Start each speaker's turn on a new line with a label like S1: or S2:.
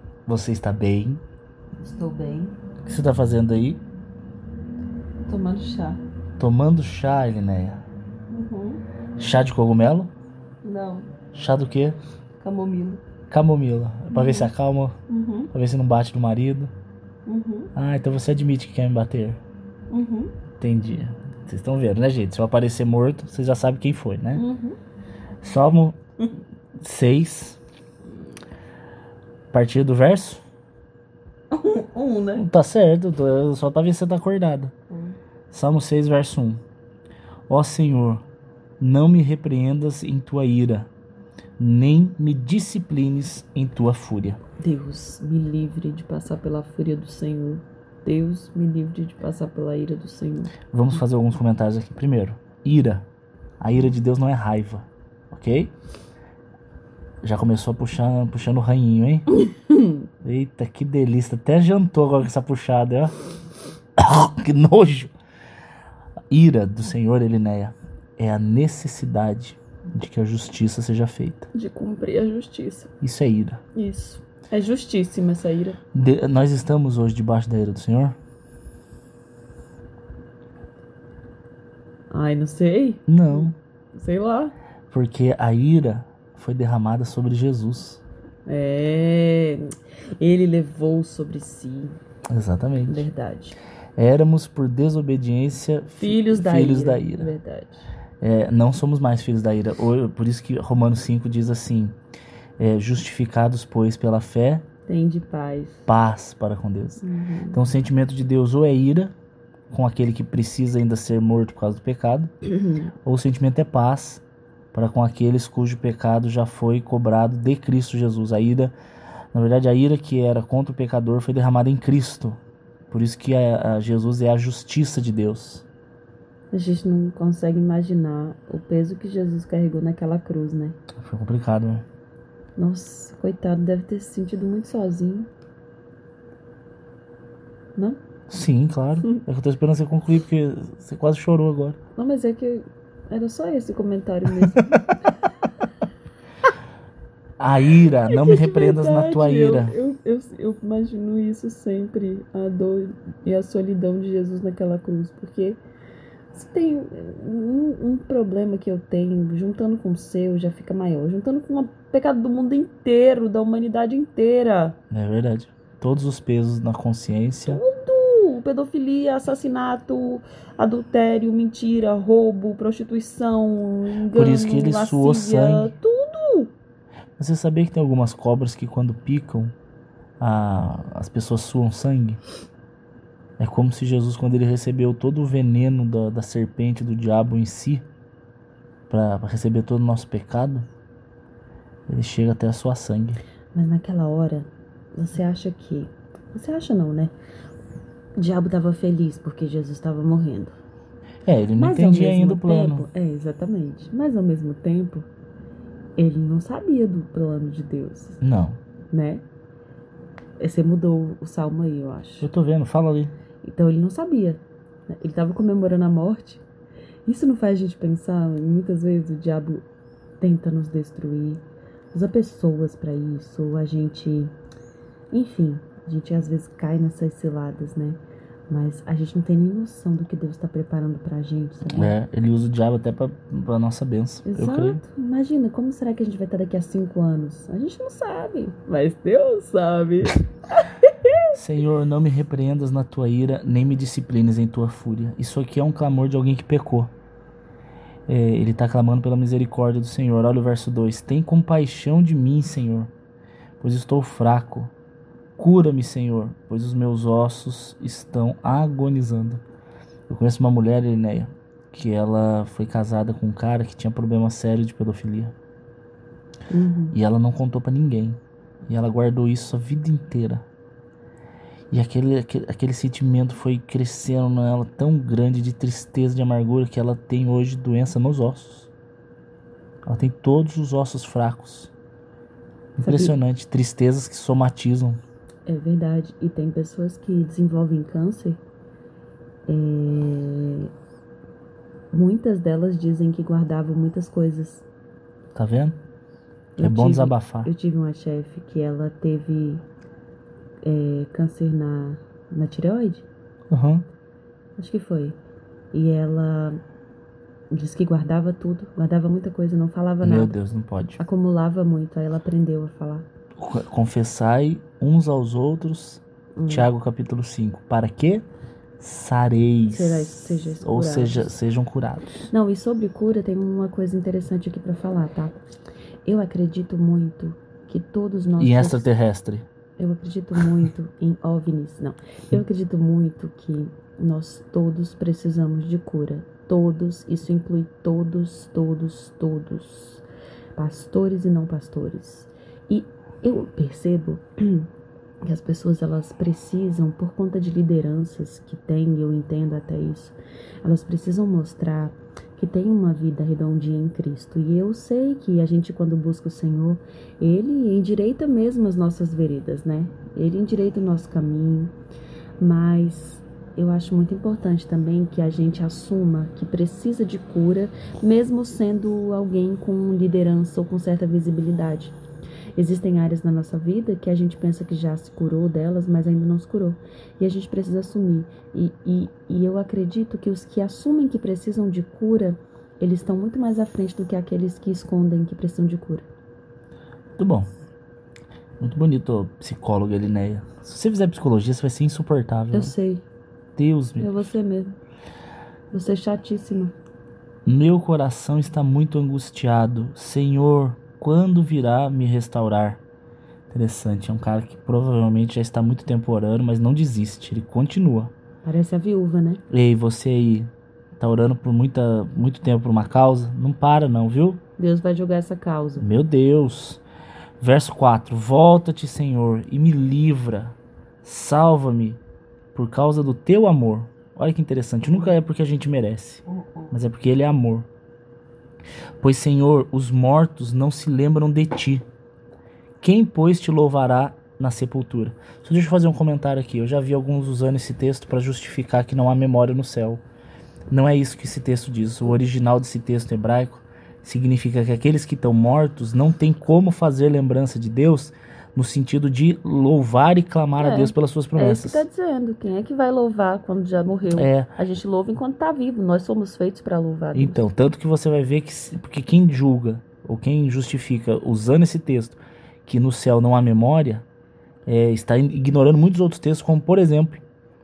S1: Você está bem?
S2: Estou bem.
S1: O que você está fazendo aí?
S2: Tomando chá.
S1: Tomando chá, Elineia.
S2: Uhum.
S1: Chá de cogumelo?
S2: Não.
S1: Chá do quê?
S2: Camomila.
S1: Camomila. É Pra ver se acalma,
S2: Uhum.
S1: pra ver se não bate no marido.
S2: Uhum.
S1: Ah, então você admite que quer me bater.
S2: Uhum.
S1: Entendi. Vocês estão vendo, né, gente? Se eu aparecer morto, vocês já sabem quem foi, né? um
S2: Uhum.
S1: Salmo 6. Partir do verso?
S2: Um, um, né?
S1: Tá certo, tô- só pra ver se você tá acordada.
S2: Hum.
S1: Salmo 6, verso 1. Ó Senhor, não me repreendas em tua ira, nem me disciplines em tua fúria.
S2: Deus me livre de passar pela fúria do Senhor. Deus me livre de passar pela ira do Senhor.
S1: Vamos fazer alguns comentários aqui. Primeiro, ira. A ira de Deus não é raiva, ok? Já começou puxando, puxando o rainho, hein? Eita, que delícia. Até jantou agora com essa puxada, ó. que nojo. Ira do Senhor, Elinéia, é a necessidade de que a justiça seja feita.
S2: De cumprir a justiça.
S1: Isso é ira.
S2: Isso. É justíssima essa ira.
S1: De- nós estamos hoje debaixo da ira do Senhor?
S2: Ai, não sei.
S1: Não,
S2: Sei lá.
S1: porque a ira foi derramada sobre Jesus.
S2: É. Ele levou sobre si.
S1: Exatamente.
S2: Verdade.
S1: Éramos por desobediência fi-
S2: Filhos da
S1: filhos
S2: ira.
S1: da ira.
S2: Verdade.
S1: É, não somos mais filhos da ira. Ou- Por isso que Romanos 5 diz assim: é, justificados, pois, pela fé,
S2: Tem de paz.
S1: paz para com Deus.
S2: Uhum.
S1: Então, o sentimento de Deus ou é ira, com aquele que precisa ainda ser morto por causa do pecado,
S2: Uhum.
S1: ou o sentimento é paz para com aqueles cujo pecado já foi cobrado de Cristo Jesus. A ira, na verdade, a ira que era contra o pecador foi derramada em Cristo. Por isso que a- a Jesus é a justiça de Deus.
S2: A gente não consegue imaginar o peso que Jesus carregou naquela cruz, né?
S1: Foi complicado, né?
S2: Nossa, coitado, deve ter se sentido muito sozinho. Não?
S1: Sim, claro.
S2: Hum.
S1: É que eu tô esperando você concluir, porque você quase chorou agora.
S2: Não, mas é que era só esse o comentário mesmo.
S1: A ira, não me
S2: É De
S1: repreendas na tua
S2: verdade, eu-
S1: ira.
S2: Eu, eu, eu imagino isso sempre, a dor e a solidão de Jesus naquela cruz, porque se tem um, um problema que eu tenho, juntando com o seu, já fica maior, juntando com o pecado do mundo inteiro, da humanidade inteira.
S1: É verdade. Todos os pesos na consciência.
S2: Tudo! Pedofilia, assassinato, adultério, mentira, roubo, prostituição, engano,
S1: Por isso que ele suou
S2: lascívia,
S1: sangue.
S2: Tudo.
S1: Você sabia que tem algumas cobras que quando picam, a- as pessoas suam sangue? É como se Jesus, quando ele recebeu todo o veneno da, da serpente, do diabo em si, pra pra receber todo o nosso pecado, ele chega até a suar sangue.
S2: Mas naquela hora, você acha que. Você acha não, né? O diabo tava feliz porque Jesus estava morrendo.
S1: É, ele não
S2: Mas ao
S1: entendia
S2: mesmo
S1: ainda o plano.
S2: Tempo, é, exatamente. Mas ao mesmo tempo, ele não sabia do plano de Deus,
S1: Não.
S2: né? Eh, Você mudou o salmo aí, eu acho.
S1: Eu tô vendo, fala ali.
S2: Então ele não sabia. né? Ele estava comemorando a morte. Isso não faz a gente pensar, em muitas vezes o diabo tenta nos destruir, usa pessoas para isso, ou a gente. Enfim, a gente às vezes cai nessas ciladas, né? Mas a gente não tem nem noção do que Deus está preparando pra gente, sabe?
S1: É, ele usa o diabo até pra, pra nossa benção. Eu creio.
S2: Exato. Imagina, como será que a gente vai estar daqui a cinco anos? A gente não sabe. Mas Deus sabe.
S1: Senhor, não me repreendas na tua ira, nem me disciplines em tua fúria. Isso aqui é um clamor de alguém que pecou. É, ele tá clamando pela misericórdia do Senhor. Olha o verso 2. Tem compaixão de mim, Senhor, pois estou fraco. Cura-me, Senhor, pois os meus ossos estão agonizando. Eu conheço uma mulher, Elineia, que ela foi casada com um cara que tinha problema sério de pedofilia.
S2: Uhum.
S1: E ela não contou pra ninguém. E ela guardou isso a vida inteira. E aquele, aquele, aquele sentimento foi crescendo nela tão grande de tristeza, de amargura, que ela tem hoje doença nos ossos. Ela tem todos os ossos fracos. Impressionante. Tristezas que somatizam.
S2: É verdade. E tem pessoas que desenvolvem câncer. é, Muitas delas dizem que guardavam muitas coisas
S1: Tá vendo? É bom
S2: tive-
S1: desabafar.
S2: Eu tive uma chefe que ela teve é, câncer na, na tireoide,
S1: Aham.
S2: acho que foi. E ela disse que guardava tudo, guardava muita coisa, não falava
S1: Meu
S2: nada.
S1: Deus, não pode.
S2: Acumulava muito, aí ela aprendeu a falar.
S1: Co- Confessai uns aos outros.
S2: Hum.
S1: Tiago capítulo 5. Para que sareis.
S2: Será- sejais
S1: ou seja,
S2: curados.
S1: sejam curados.
S2: Não, e sobre cura tem uma coisa interessante aqui pra falar, tá? Eu acredito muito que todos nós.
S1: E extraterrestre.
S2: Eu acredito muito em OVNIs, não. Eu acredito muito que nós todos precisamos de cura. Todos, isso inclui todos, todos, todos. Pastores e não pastores. E eu percebo que as pessoas elas precisam por conta de lideranças que têm, e eu entendo até isso. Elas precisam mostrar que tem uma vida redondinha em Cristo. E eu sei que a gente quando busca o Senhor, ele endireita mesmo as nossas veredas, né? Ele endireita o nosso caminho, mas eu acho muito importante também que a gente assuma que precisa de cura, mesmo sendo alguém com liderança ou com certa visibilidade. Existem áreas na nossa vida que a gente pensa que já se curou delas, mas ainda não se curou. E a gente precisa assumir. E, e, e eu acredito que os que assumem que precisam de cura, eles estão muito mais à frente do que aqueles que escondem que precisam de cura.
S1: Muito bom. Muito bonito, ô psicóloga Elineia. Se você fizer psicologia, você vai ser insuportável.
S2: Eu sei.
S1: Deus meu.
S2: É você mesmo. Você é chatíssima.
S1: Meu coração está muito angustiado. Senhor, quando virá me restaurar? Interessante, é um cara que provavelmente já está muito temporando, mas não desiste, ele continua.
S2: Parece a viúva, né?
S1: Ei, você aí, tá orando por muita, muito tempo por uma causa? Não para não, viu?
S2: Deus vai julgar essa causa.
S1: Meu Deus. Verso 4: Volta-te, Senhor, e me livra. Salva-me por causa do teu amor. Olha que interessante, nunca é porque a gente merece, mas é porque ele é amor. Pois, Senhor, os mortos não se lembram de ti. Quem, pois, te louvará na sepultura? Só deixa eu fazer um comentário aqui. Eu já vi alguns usando esse texto para justificar que não há memória no céu. Não é isso que esse texto diz. O original desse texto hebraico significa que aqueles que estão mortos não têm como fazer lembrança de Deus no sentido de louvar e clamar a
S2: É.
S1: Deus pelas suas
S2: É isso que
S1: promessas.
S2: tá dizendo. Quem é que vai louvar quando já morreu?
S1: É,
S2: A gente louva enquanto tá vivo. Nós somos feitos pra louvar. Deus.
S1: então, tanto que você vai ver que se- porque quem julga ou quem justifica usando esse texto que no céu não há memória, é, está in- ignorando muitos outros textos, como por exemplo,